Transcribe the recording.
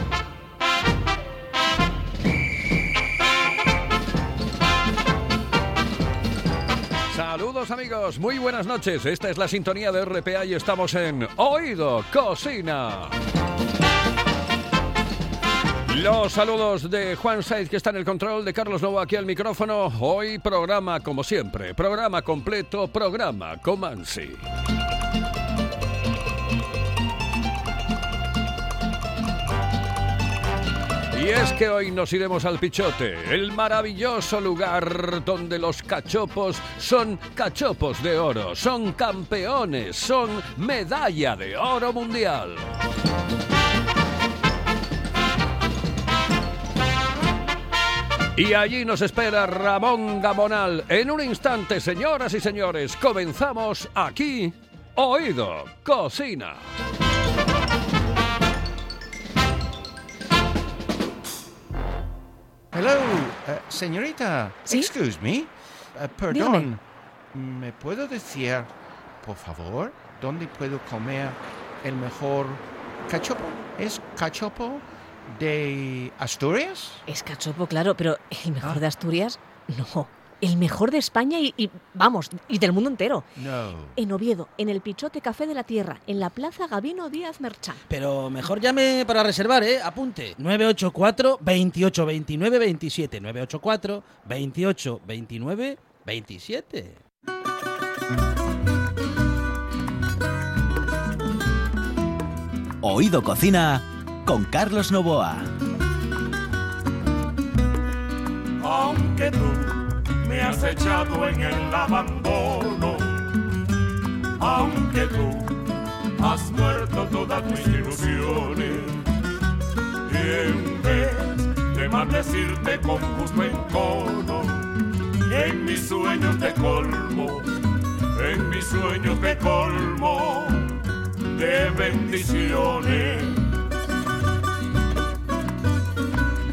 Saludos amigos, muy buenas noches. Esta es la sintonía de RPA y estamos en Oído Cocina. Los saludos de Juan Saiz, que está en el control, de Carlos Novo aquí al micrófono. Hoy programa como siempre, programa completo, programa Comansi. Y es que hoy nos iremos al Pichote, el maravilloso lugar donde los cachopos son cachopos de oro, son campeones, son medalla de oro mundial. Y allí nos espera Ramón Gamonal. En un instante, señoras y señores, comenzamos aquí, Oído Cocina. Hello, eh, señorita. ¿Sí? Excuse me. Eh, perdón. ¿Me puedo decir, por favor, dónde puedo comer el mejor cachopo? ¿Es cachopo de Asturias? Es cachopo, claro, pero el mejor Ah. de Asturias, no. El mejor de España y, y, vamos, y del mundo entero. No. En Oviedo, en el Pichote Café de la Tierra, en la Plaza Gabino Díaz Merchán. Pero mejor llame para reservar, ¿eh? Apunte. 984 28 29 27. 984 28 29 27. Oído Cocina con Carlos Novoa. aunque tú me has echado en el abandono, aunque tú has muerto todas tus ilusiones, en vez de maldecirte con justo encono, en mis sueños de colmo, en mis sueños de colmo de bendiciones.